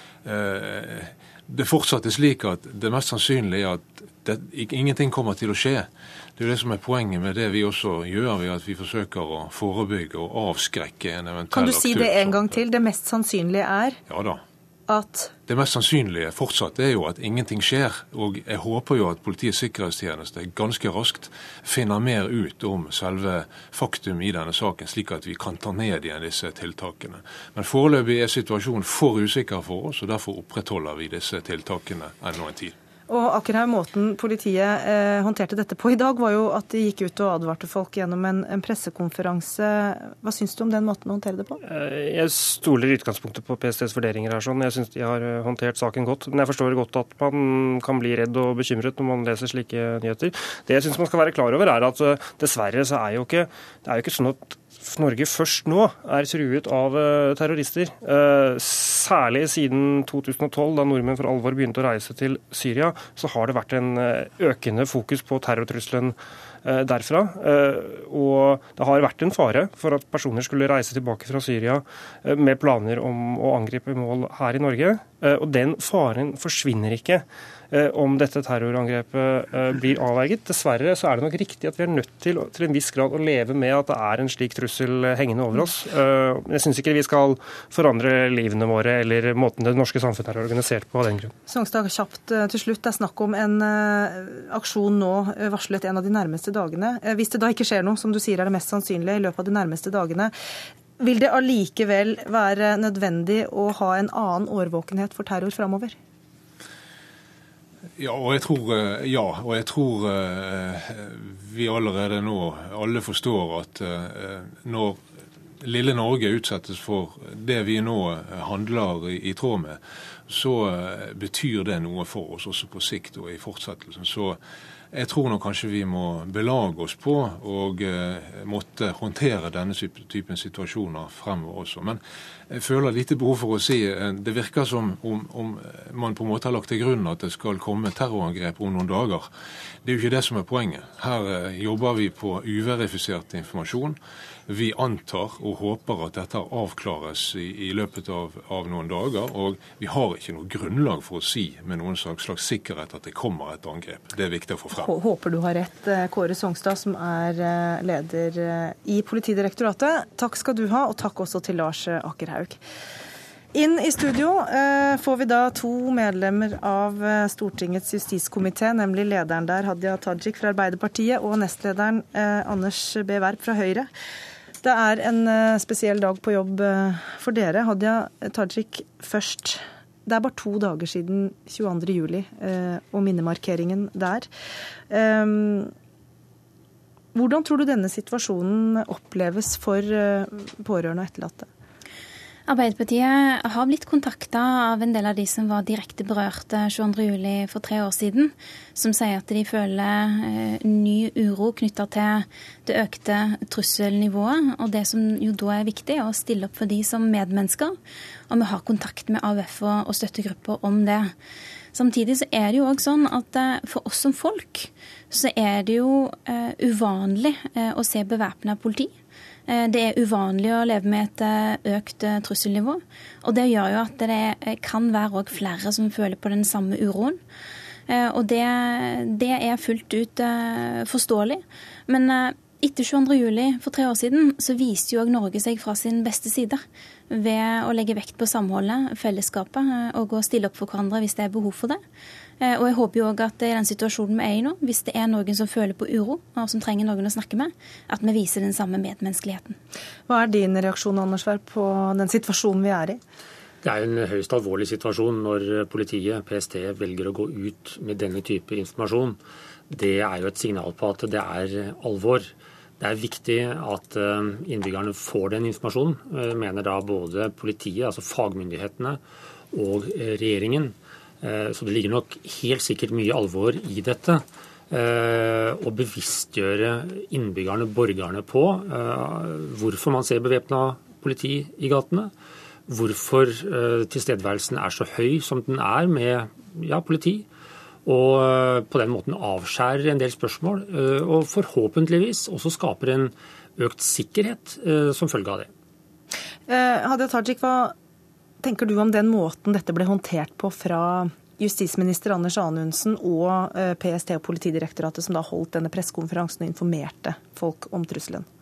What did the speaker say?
det fortsatt er slik at det mest sannsynlige er at det, ingenting kommer til å skje. Det er jo det som er poenget med det vi også gjør, ved at vi forsøker å forebygge og avskrekke en eventuell Kan du si det en gang til? Det mest sannsynlige er ja da. At Det mest sannsynlige fortsatt er jo at ingenting skjer. Og jeg håper jo at Politiets sikkerhetstjeneste ganske raskt finner mer ut om selve faktum i denne saken, slik at vi kan ta ned igjen disse tiltakene. Men foreløpig er situasjonen for usikker for oss, og derfor opprettholder vi disse tiltakene ennå en tid. Og akkurat måten politiet eh, håndterte dette på i dag, var jo at de gikk ut og advarte folk gjennom en, en pressekonferanse. Hva syns du om den måten å håndtere det på? Eh, jeg stoler i utgangspunktet på PSTs vurderinger her. sånn. Jeg syns de har eh, håndtert saken godt. Men jeg forstår godt at man kan bli redd og bekymret når man leser slike nyheter. Det jeg syns man skal være klar over, er at eh, dessverre så er jo ikke, det er jo ikke sånn at Norge først nå er truet av terrorister. Eh, særlig siden 2012, da nordmenn for alvor begynte å reise til Syria, så har det vært en eh, økende fokus på terrortrusselen derfra. Og det har vært en fare for at personer skulle reise tilbake fra Syria med planer om å angripe mål her i Norge. Og den faren forsvinner ikke Eh, om dette terrorangrepet eh, blir avverget. Dessverre så er det nok riktig at vi er nødt til til en viss grad å leve med at det er en slik trussel hengende over oss. Eh, jeg syns ikke vi skal forandre livene våre eller måten det norske samfunnet er organisert på av den grunn. Songstad, kjapt til slutt. Det er snakk om en aksjon nå varslet en av de nærmeste dagene. Hvis det da ikke skjer noe, som du sier er det mest sannsynlige, i løpet av de nærmeste dagene, vil det allikevel være nødvendig å ha en annen årvåkenhet for terror framover? Ja, og jeg tror, eh, ja, og jeg tror uh, vi allerede nå alle forstår at uh, når lille Norge utsettes for det vi nå handler i, i tråd med, så betyr det noe for oss også på sikt og i fortsettelsen. Så Jeg tror nok kanskje vi må belage oss på å måtte håndtere denne typen situasjoner fremover også. Men jeg føler lite behov for å si Det virker som om, om man på en måte har lagt til grunn at det skal komme terrorangrep om noen dager. Det er jo ikke det som er poenget. Her jobber vi på uverifisert informasjon. Vi antar og håper at dette avklares i, i løpet av, av, noen dager. Og vi har ikke noe grunnlag for å si med noen slags, slags sikkerhet at det kommer et angrep. Det er viktig å få frem. Håper du har rett, eh, Kåre Songstad, som er eh, leder eh, i Politidirektoratet. Takk skal du ha, og takk også til Lars Akerhaug. Inn i studio får vi da to medlemmer av Stortingets justiskomité, nemlig lederen der, Hadia Tajik fra Arbeiderpartiet, og nestlederen Anders B. Werp fra Høyre. Det er en eh, spesiell dag på jobb eh, for dere. Hadia Tajik først. Det er bare to dager siden 22.07. juli og minnemarkeringen der. Hvordan tror du denne situasjonen oppleves for pårørende og etterlatte? Arbeiderpartiet har blitt kontakta av en del av de som var direkte berørte 22.07. for tre år siden, som sier at de føler eh, ny uro knytta til det økte trusselnivået. Og det som jo da er viktig, er å stille opp for de som medmennesker. Og vi har kontakt med AUF og støttegrupper om det. Samtidig så er det jo òg sånn at eh, for oss som folk så er det jo uvanlig å se bevæpna politi. Eh, det er uvanlig å leve med et eh, økt eh, trusselnivå. Og det gjør jo at det kan være flere som føler på den samme uroen. Og det, det er fullt ut forståelig. Men etter 22.07. for tre år siden så viste jo òg Norge seg fra sin beste side ved å legge vekt på samholdet, fellesskapet og å stille opp for hverandre hvis det er behov for det. Eh, og jeg håper jo òg at i den situasjonen vi er i nå, hvis det er noen som føler på uro, og som trenger noen å snakke med, at vi viser den samme medmenneskeligheten. Hva er din reaksjon Anders Werp, på den situasjonen vi er i? Det er en høyst alvorlig situasjon når politiet, PST, velger å gå ut med denne type informasjon. Det er jo et signal på at det er alvor. Det er viktig at eh, innbyggerne får den informasjonen, eh, mener da både politiet, altså fagmyndighetene, og regjeringen. Eh, så det ligger nok helt sikkert mye alvor i dette. Eh, å bevisstgjøre innbyggerne, borgerne, på eh, hvorfor man ser bevæpna politi i gatene. Hvorfor tilstedeværelsen er så høy som den er med ja, politi. Og på den måten avskjærer en del spørsmål, og forhåpentligvis også skaper en økt sikkerhet som følge av det. Hadia Tajik, hva tenker du om den måten dette ble håndtert på fra justisminister Anders Anundsen og eh, PST og Politidirektoratet, som da holdt denne pressekonferansen og informerte folk om trusselen?